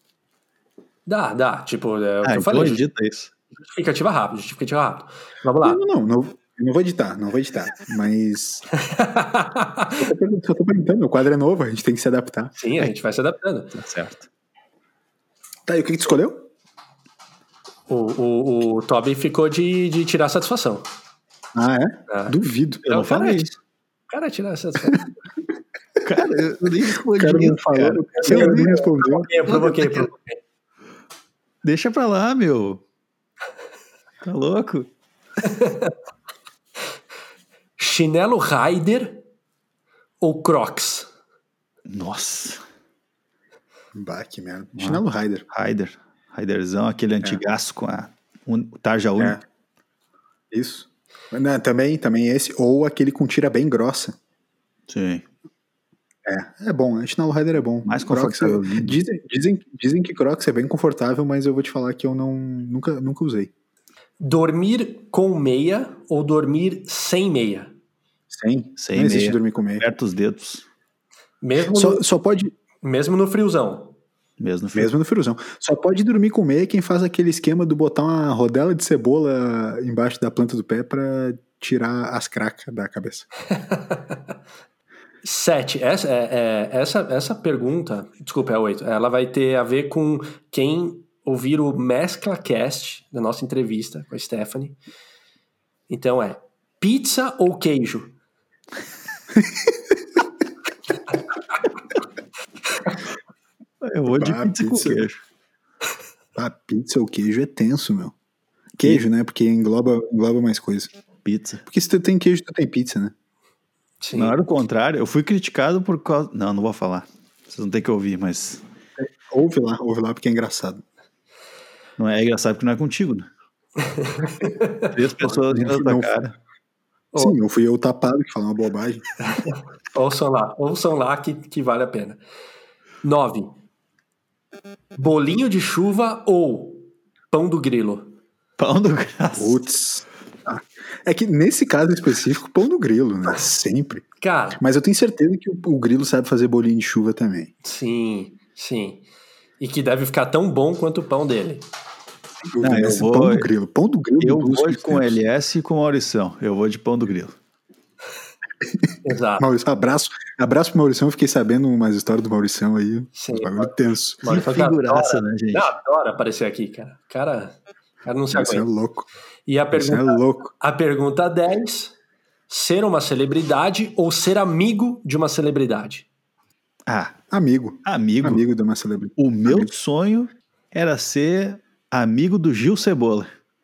Dá, dá. Tipo, é o ah, que eu então falei. Edita isso. Justificativa rápido, justificativa rápido. Vamos lá. Não, não, não, não vou editar, não vou editar. Mas. só, tô, perguntando, o quadro é novo, a gente tem que se adaptar. Sim, a gente vai se adaptando. Tá certo. Tá, e o que, que tu escolheu? O, o, o Toby ficou de, de tirar satisfação. Ah, é? Ah. Duvido. Eu não falei isso. Cara, tirar satisfação. cara, eu nem respondi. Cara, não falou. Cara. Cara, nem respondeu. Eu provoquei, eu provoquei. Deixa pra lá, meu. Tá louco? Chinelo Raider ou Crocs? Nossa. Bah, que merda. Chinelo Raider. Raider. Raiderzão, aquele é. antigaço com a un... tarja única. É. Isso. Não, também, também esse, ou aquele com tira bem grossa. Sim. É, é bom, a Chinelo Rider é bom. Mais confortável. Crocs, dizem, dizem, dizem que Crocs é bem confortável, mas eu vou te falar que eu não, nunca, nunca usei. Dormir com meia ou dormir sem meia? Sem, sem não existe dormir com meia. Aperta os dedos. Mesmo só, no, só pode... Mesmo no friozão. Mesmo no. Mesmo no friozão. Só pode dormir com meia quem faz aquele esquema do botar uma rodela de cebola embaixo da planta do pé para tirar as cracas da cabeça. Sete. Essa, é, é, essa, essa pergunta, desculpa, é oito. Ela vai ter a ver com quem ouvir o MesclaCast da nossa entrevista com a Stephanie. Então é pizza ou queijo? Eu vou de pizza, pizza, com queijo. Ah, pizza ou queijo é tenso, meu. Queijo, né? Porque engloba, engloba mais coisa. Pizza. Porque se tu tem queijo, tu tem pizza, né? Sim. Não era o contrário. Eu fui criticado por causa. Não, não vou falar. Vocês não tem que ouvir, mas. Ouve lá, ouve lá, porque é engraçado. Não é engraçado porque não é contigo, né? Três pessoas rindo da tua cara. Sim, não fui eu tapado que falou uma bobagem. ouçam lá, ouçam lá que, que vale a pena. Nove. Bolinho de chuva ou pão do grilo? Pão do grilo. Putz. É que nesse caso específico, pão do grilo, né? Sempre. Cara. Mas eu tenho certeza que o, o grilo sabe fazer bolinho de chuva também. Sim, sim. E que deve ficar tão bom quanto o pão dele. Não, eu vou, pão do grilo. Pão do grilo. Eu vou com tempos. LS e com Maurição. Eu vou de pão do grilo. Exato. Maurício, abraço, abraço pro Maurição. Eu fiquei sabendo umas histórias do Maurição aí. Sim. Um bagulho tenso. Que figuraça, adora, né, gente? Eu adoro aparecer aqui, cara. Cara, cara não se aguenta. é louco. E a pergunta, é louco. a pergunta 10: ser uma celebridade ou ser amigo de uma celebridade? Ah, amigo. Amigo. Amigo de uma celebridade. O meu amigo. sonho era ser amigo do Gil Cebola,